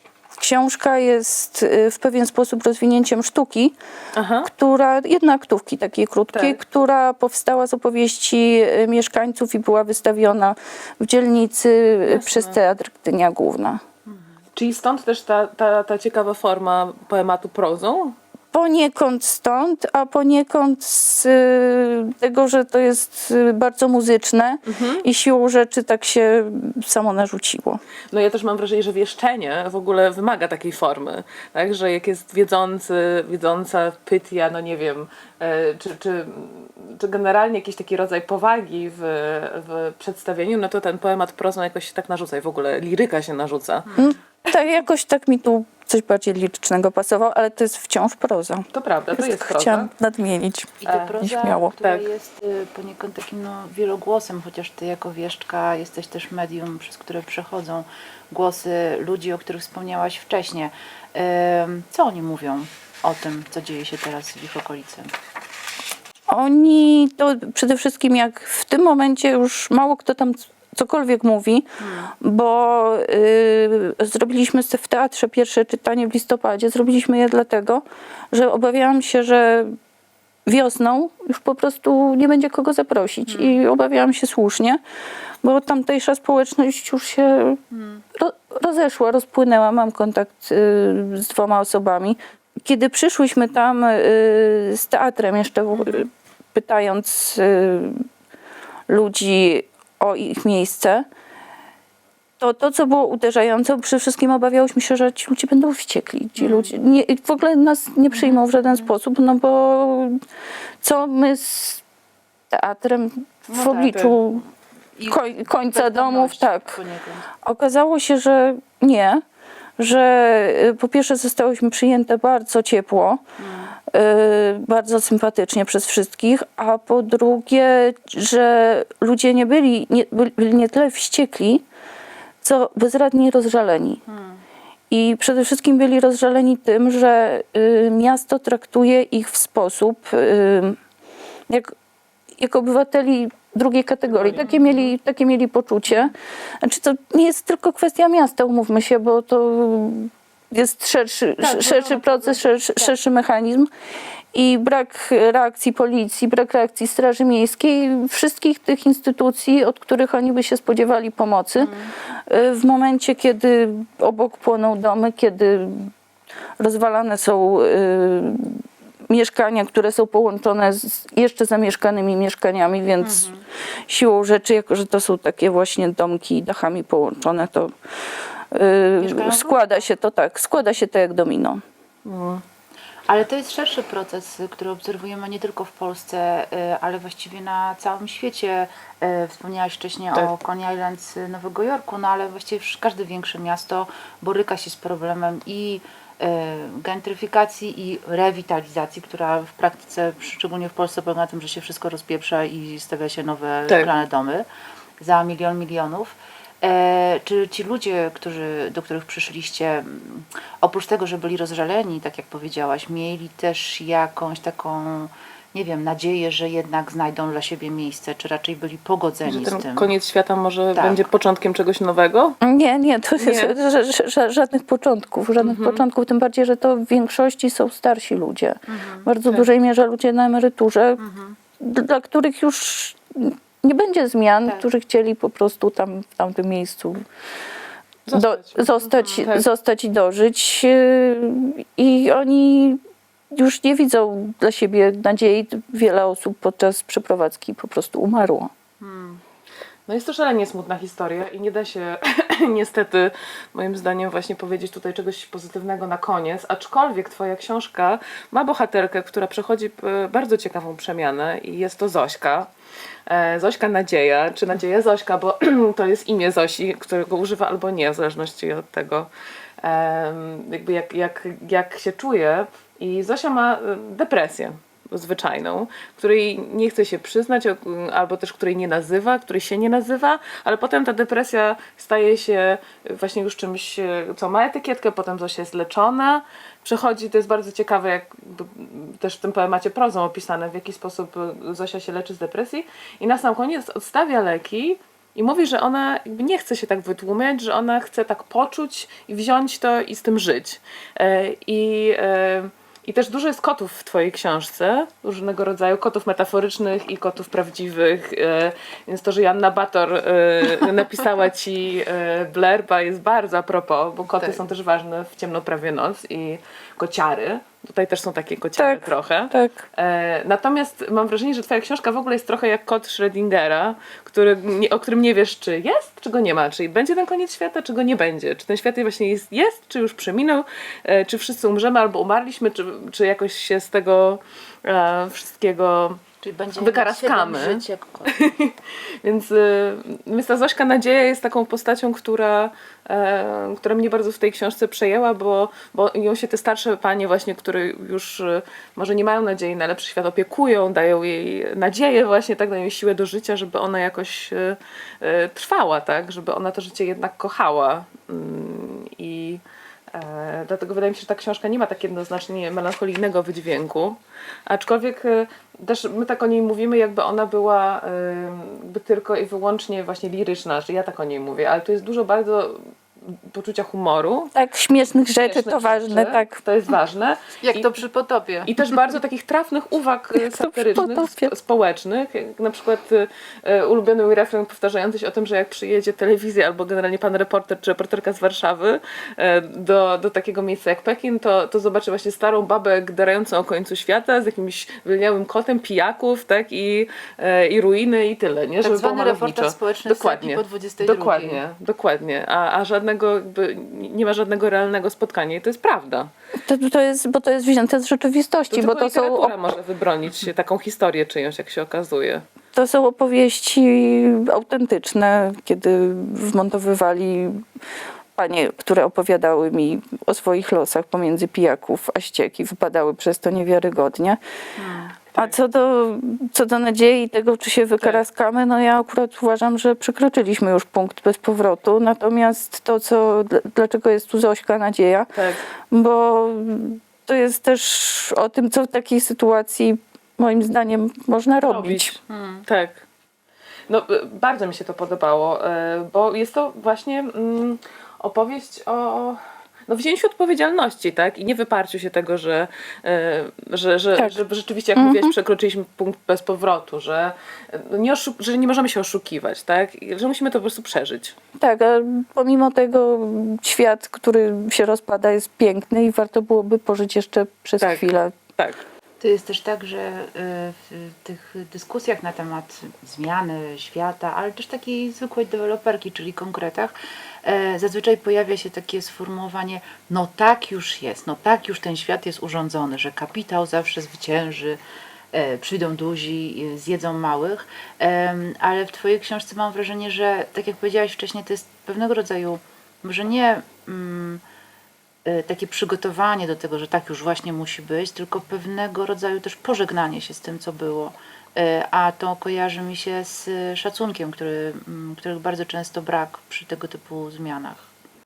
książka jest y, w pewien sposób rozwinięciem sztuki, Aha. która, jednaktówki takiej krótkiej, Tak. która powstała z opowieści y, mieszkańców i była wystawiona w dzielnicy y, Jasne. przez Teatr Gdynia Główna. Czyli stąd też ta, ta, ta ciekawa forma poematu prozą? Poniekąd stąd, a poniekąd z y, tego, że to jest y, bardzo muzyczne i siłą rzeczy tak się samo narzuciło. No ja też mam wrażenie, że wieszczenie w ogóle wymaga takiej formy, tak? Że jak jest wiedzący, wiedząca pytia, no nie wiem, e, czy, czy, czy generalnie jakiś taki rodzaj powagi w, w przedstawieniu, no to ten poemat prozą jakoś tak narzuca i w ogóle liryka się narzuca. Tak, jakoś tak mi tu coś bardziej lirycznego pasowało, ale to jest wciąż proza. To prawda, to jest proza. Chciałam nadmienić. I to E, proza, nieśmiało. która Tak. jest y, poniekąd takim no, wielogłosem, chociaż ty jako wieszczka jesteś też medium, przez które przechodzą głosy ludzi, o których wspomniałaś wcześniej. Co oni mówią o tym, co dzieje się teraz w ich okolicy? Oni to przede wszystkim jak w tym momencie już mało kto tam cokolwiek mówi, bo y, zrobiliśmy w teatrze pierwsze czytanie w listopadzie. Zrobiliśmy je dlatego, że obawiałam się, że wiosną już po prostu nie będzie kogo zaprosić i obawiałam się słusznie, bo tamtejsza społeczność już się ro, rozeszła, rozpłynęła. Mam kontakt y, z dwoma osobami. Kiedy przyszłyśmy tam y, z teatrem jeszcze w, pytając y, ludzi o ich miejsce, to to, co było uderzające, przede wszystkim obawiałyśmy się, że ci ludzie będą wściekli. Ci ludzie nie, w ogóle nas nie przyjmą w żaden sposób, no bo co my z teatrem w No tak, obliczu I koń, końca domów, tak. Okazało się, że nie, że y, po pierwsze zostałyśmy przyjęte bardzo ciepło, y, bardzo sympatycznie przez wszystkich, a po drugie, że ludzie nie byli nie, byli nie tyle wściekli, co bezradnie rozżaleni. I przede wszystkim byli rozżaleni tym, że y, miasto traktuje ich w sposób, y, jak, jak obywateli drugiej kategorii. Takie mieli, takie mieli poczucie. Znaczy to nie jest tylko kwestia miasta, umówmy się, bo to jest szerszy, Tak, szerszy proces, szerszy, szerszy mechanizm. I brak reakcji policji, brak reakcji Straży Miejskiej, wszystkich tych instytucji, od których oni by się spodziewali pomocy. Y, W momencie, kiedy obok płoną domy, kiedy rozwalane są y, mieszkania, które są połączone z jeszcze zamieszkanymi mieszkaniami, więc siłą rzeczy, jako że to są takie właśnie domki dachami połączone, to Mieszkają y, składa się to tak, składa się to jak domino. Ale to jest szerszy proces, który obserwujemy nie tylko w Polsce, y, ale właściwie na całym świecie. Y, Wspomniałaś wcześniej Tak. o Coney Island z Nowego Jorku, no ale właściwie każde większe miasto boryka się z problemem i gentryfikacji i rewitalizacji, która w praktyce, szczególnie w Polsce, polega na tym, że się wszystko rozpieprza i stawia się nowe Tak. domy za milion milionów. E, czy ci ludzie, którzy, do których przyszliście, oprócz tego, że byli rozżaleni, tak jak powiedziałaś, mieli też jakąś taką, nie wiem, nadzieję, że jednak znajdą dla siebie miejsce, czy raczej byli Że pogodzeni z tym? koniec świata może Tak. będzie początkiem czegoś nowego? Nie, nie, to jest Nie. że- że- że- żadnych początków, żadnych początków, tym bardziej, że to w większości są starsi ludzie. W bardzo tak. dużej mierze ludzie na emeryturze, d- dla których już nie będzie zmian, Tak. którzy chcieli po prostu tam w tamtym miejscu Zostać. Do, zostać, Tak. zostać i dożyć. yy, I oni już nie widzą dla siebie nadziei. Wiele osób podczas przeprowadzki po prostu umarło. No jest to szalenie smutna historia i nie da się niestety moim zdaniem właśnie powiedzieć tutaj czegoś pozytywnego na koniec, aczkolwiek twoja książka ma bohaterkę, która przechodzi e, bardzo ciekawą przemianę i jest to Zośka. E, Zośka Nadzieja, czy Nadzieja Zośka, bo to jest imię Zosi, którego używa albo nie, w zależności od tego jakby jak, jak, jak się czuje. I Zosia ma e, depresję zwyczajną, której nie chce się przyznać, albo też której nie nazywa, której się nie nazywa, ale potem ta depresja staje się właśnie już czymś, e, co ma etykietkę, potem Zosia jest leczona, przechodzi, to jest bardzo ciekawe, jak też w tym poemacie prozą opisane, w jaki sposób e, Zosia się leczy z depresji i na sam koniec odstawia leki i mówi, że ona nie chce się tak wytłumiać, że ona chce tak poczuć i wziąć to i z tym żyć. E, I, e, I też dużo jest kotów w Twojej książce, różnego rodzaju kotów metaforycznych i kotów prawdziwych. E, Więc to, że Janna Bator e, napisała Ci e, blerba jest bardzo a propos, bo koty Tak. są też ważne w ciemno prawie noc i kociary. Tutaj też są takie kociary Tak, trochę. Tak. E, natomiast mam wrażenie, że twoja książka w ogóle jest trochę jak kot Schrödingera, który, nie, o którym nie wiesz, czy jest, czy go nie ma, czy będzie ten koniec świata, czy go nie będzie. Czy ten świat właśnie jest, jest czy już przeminął, e, czy wszyscy umrzemy albo umarliśmy, czy, czy jakoś się z tego e, wszystkiego... Czyli będzie Wykaraskamy. Więc, y, więc ta Zośka Nadzieja jest taką postacią, która, e, która mnie bardzo w tej książce przejęła, bo, bo ją się te starsze panie właśnie, które już y, może nie mają nadziei na lepszy świat, opiekują, dają jej nadzieję właśnie, tak, dają jej siłę do życia, żeby ona jakoś y, y, trwała, tak, żeby ona to życie jednak kochała. Mm, I e, dlatego wydaje mi się, że ta książka nie ma tak jednoznacznie melancholijnego wydźwięku, aczkolwiek e, też my tak o niej mówimy, jakby ona była e, jakby tylko i wyłącznie właśnie liryczna, że ja tak o niej mówię, ale tu jest dużo bardzo poczucia humoru. Tak, śmiesznych rzeczy śmiesznych to ważne, rzeczy, tak. To jest ważne. Jak I- to przy potopie. i też bardzo takich trafnych uwag satyrycznych, sp- społecznych. Jak na przykład e, e, ulubiony mój refren powtarzający się o tym, że jak przyjedzie telewizja albo generalnie pan reporter czy reporterka z Warszawy e, do, do takiego miejsca jak Pekin, to, to zobaczy właśnie starą babę gderającą o końcu świata z jakimś wylniałym kotem, pijaków, tak, i, e, i ruiny i tyle, nie? Tak Żeby zwany reportaż społeczny Dokładnie. Po 22. Dokładnie, dokładnie. A, a żadnego, jakby, nie ma żadnego realnego spotkania i to jest prawda. To, to jest, bo to jest wzięte z rzeczywistości, To bo tylko to są, op- może wybronić taką historię czyjąś, jak się okazuje. to są opowieści autentyczne, kiedy wmontowywali panie, które opowiadały mi o swoich losach pomiędzy pijaków a ścieki, wypadały przez to niewiarygodnie. A co do, co do nadziei tego, czy się wykaraskamy, no ja akurat uważam, że przekroczyliśmy już punkt bez powrotu. Natomiast to, co, dl- dlaczego jest tu Zośka nadzieja, Tak. bo to jest też o tym, co w takiej sytuacji moim zdaniem można robić. Tak. No, y, bardzo mi się to podobało, y, bo jest to właśnie mm, opowieść o no, wzięciu odpowiedzialności, tak? I nie wyparciu się tego, że, y, że, że, Tak. że rzeczywiście, jak mówiłaś, przekroczyliśmy punkt bez powrotu, że nie, że nie możemy się oszukiwać, tak? I że musimy to po prostu przeżyć. Tak, a pomimo tego świat, który się rozpada, jest piękny i warto byłoby pożyć jeszcze przez Tak. chwilę. Tak. To jest też tak, że y, w tych dyskusjach na temat zmiany świata, ale też takiej zwykłej deweloperki, czyli konkretach, e, zazwyczaj pojawia się takie sformułowanie, no tak już jest, no tak już ten świat jest urządzony, że kapitał zawsze zwycięży, e, przyjdą duzi, e, zjedzą małych, ale w Twojej książce mam wrażenie, że tak jak powiedziałaś wcześniej, to jest pewnego rodzaju, może nie... Mm, takie przygotowanie do tego, że tak już właśnie musi być, tylko pewnego rodzaju też pożegnanie się z tym, co było. E, A to kojarzy mi się z szacunkiem, który, mm, których bardzo często brak przy tego typu zmianach.